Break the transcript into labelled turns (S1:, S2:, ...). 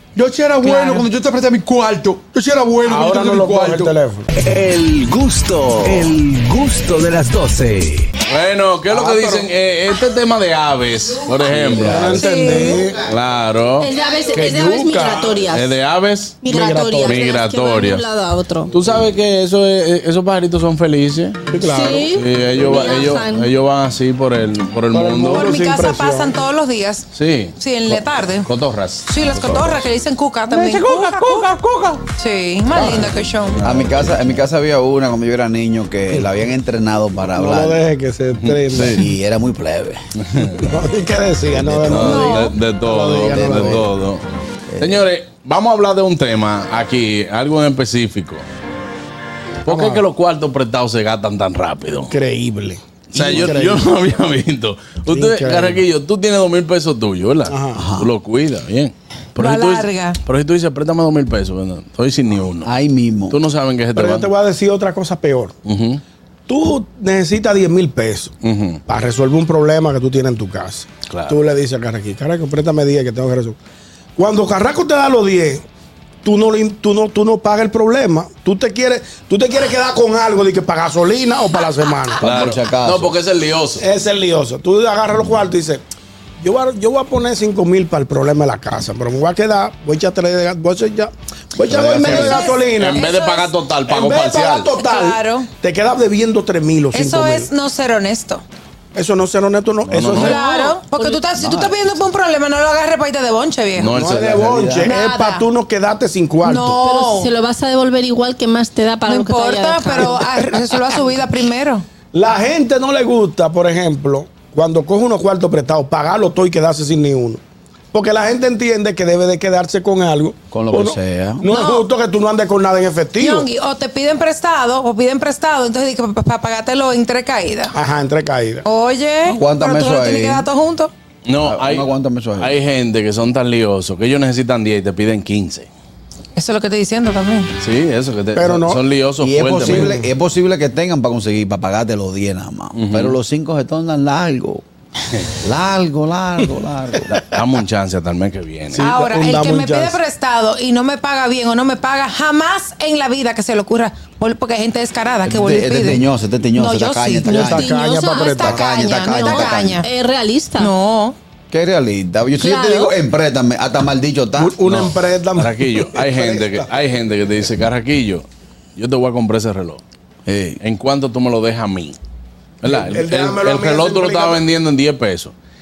S1: Yo si era bueno cuando yo te presté mi cuarto. Yo si era bueno
S2: Ahora no
S1: cuando
S2: lo
S1: yo
S2: coge
S1: te
S2: el
S1: presté mi cuarto.
S2: teléfono.
S3: El gusto, el gusto de las 12.
S4: Bueno, ¿qué es lo que dicen? Eh, este tema de aves, por ejemplo.
S2: Ah, Ya lo entendí.
S4: Claro.
S5: Es de aves,
S4: Oh, Que
S5: es de aves
S4: yuca.
S5: migratorias.
S4: Es de aves
S5: migratorias. de las que van de
S4: migratorias.
S5: un lado a otro.
S4: Tú sabes que eso es- eh, esos pajaritos son felices.
S2: Sí, claro.
S5: Sí.
S4: Sí, ellos, va- ellos,
S5: Viajan.
S4: ellos van así por el, por el
S2: Por
S4: mundo.
S2: el mundo.
S6: Por mi
S2: sin
S6: casa
S2: presión.
S6: pasan todos los días.
S4: Sí.
S6: Sí, en la tarde.
S4: Cotorras.
S6: Sí, las cotorras que le dicen cuca también. Cuca, cuca, cuca. Sí, más linda que yo.
S7: A mi casa, en mi casa había una cuando yo era niño que la habían entrenado para
S2: No lo
S7: hablar.
S2: dejes que se entrene.
S7: Y era muy plebe.
S2: No, ¿y ¿Qué decía? No, no,
S4: No,
S2: no.
S4: de, de todo,
S2: diga,
S4: de,
S2: no lo diga. Eh.
S4: todo. Señores, vamos a hablar de un tema aquí, algo en específico. ¿Por qué es que los cuartos prestados se gastan tan rápido?
S2: Increíble.
S4: O sea, yo,
S2: Increíble.
S4: yo no había visto. Usted,
S2: Increíble.
S4: Carraquillo, tú tienes dos mil pesos tuyos, ¿verdad? Tú lo cuidas, bien.
S6: Lo
S4: si tú dices-
S6: alarga.
S4: pero si tú dices, préstame dos mil pesos, ¿verdad? Estoy sin ni uno.
S7: Ahí mismo.
S4: Tú no sabes en qué se te
S2: Ah. Pero
S4: va.
S2: yo te voy a decir otra cosa peor.
S4: Ujú.
S2: Tú necesitas 10 mil pesos
S4: Ujú.
S2: para resolver un problema que tú tienes en tu casa.
S4: Claro.
S2: Tú le dices a Carraquí, Carraquí, préstame 10 que tengo que resolver. Cuando Carraco te da los 10, tú no, le- tú no, tú no pagas el problema. Tú te quieres, tú te quieres quedar con algo de que para gasolina o para la semana.
S7: Por si acaso.
S4: No, porque es el lioso.
S2: Ese es lioso. Tú agarras los cuartos y dices, yo voy, a, yo voy a poner 5 mil para el problema de la casa, pero me voy a quedar, voy a echar tres de gas- voy a echar ya- voy a echar dos y medio de
S6: Eso es-
S2: gasolina.
S4: en vez de
S6: Eso es-
S4: pagar total, pago
S2: en vez de pagar
S4: parcial.
S2: total,
S6: Claro.
S2: te quedas debiendo 3 mil o 5
S6: Eso
S2: mil.
S6: es no ser honesto.
S2: Eso no ser honesto, no. eso
S4: no,
S2: es
S6: Claro. Porque tú estás, si tú estás pidiendo por un problema, no lo agarres para irte de bonche, viejo.
S4: No,
S2: No
S4: el
S2: es de
S4: celular.
S2: bonche,
S6: Nada.
S2: es para tú no quedarte sin cuarto.
S6: No.
S5: Pero
S6: Oh.
S5: si se lo vas a devolver igual, que más te da para
S6: No
S5: lo que te haya
S6: importa,
S5: dejado?
S6: pero ah, resuelva su vida primero.
S2: La gente no le gusta, por ejemplo, cuando coge unos cuartos prestados, pagarlo todo y quedarse sin ni uno. Porque la gente entiende que debe de quedarse con algo.
S7: Con lo que
S2: O no-
S7: sea.
S2: No, es justo que tú no andes con nada en efectivo.
S6: Yongi, o te piden prestado, o piden prestado, entonces para pagártelo en tres caídas.
S2: Ajá, entre caídas.
S6: Oye,
S7: Aguántame
S6: pero tú
S7: eso
S6: lo tienes
S7: ahí.
S6: que dar todo junto.
S4: No,
S7: Ah,
S4: hay,
S7: no aguanta mucho ahí.
S4: hay gente que son tan liosos que ellos necesitan 10 y te piden 15.
S6: Eso es lo que estoy diciendo también.
S4: Sí, eso que te,
S2: Pero no.
S4: son liosos
S7: Y es
S4: fuertemente.
S7: posible, es posible que tengan para conseguir, para pagarte los 10 nada más. Pero los 5 se tornan largo. largo, largo, largo.
S3: Ah,
S4: Dame un chance hasta el mes que viene.
S6: Ahora,
S2: un
S6: el
S2: dame
S6: que
S2: un
S6: me pide
S2: chance.
S6: prestado y no me paga bien o no me paga jamás en la vida que se le ocurra, por- porque hay gente descarada que
S7: Este-
S6: vuelve y
S7: este
S6: pide.
S7: teñoso, este teñoso,
S6: no,
S7: esta
S6: yo
S7: caña,
S6: sí.
S7: esta
S6: No,
S7: caña.
S2: Esta caña pa'
S6: tiñoso, no, esta
S2: apretar.
S6: caña,
S7: Esta caña,
S6: no,
S7: esta caña.
S5: Es realista.
S6: No.
S7: Qué realista. Yo, si yo
S5: Claro.
S7: te digo, empréstame, hasta maldito está.
S2: Un- Una empresa.
S4: Carraquillo, hay gente, que, hay gente que te dice, Carraquillo, yo te voy a comprar ese reloj.
S7: Sí.
S4: ¿En cuánto tú me lo dejas a mí? ¿Verdad? El,
S2: El- el
S4: el-
S2: déjamelo a
S4: el
S2: mí,
S4: reloj tú
S2: eso
S4: lo
S2: implica-
S4: estabas vendiendo en 10 pesos.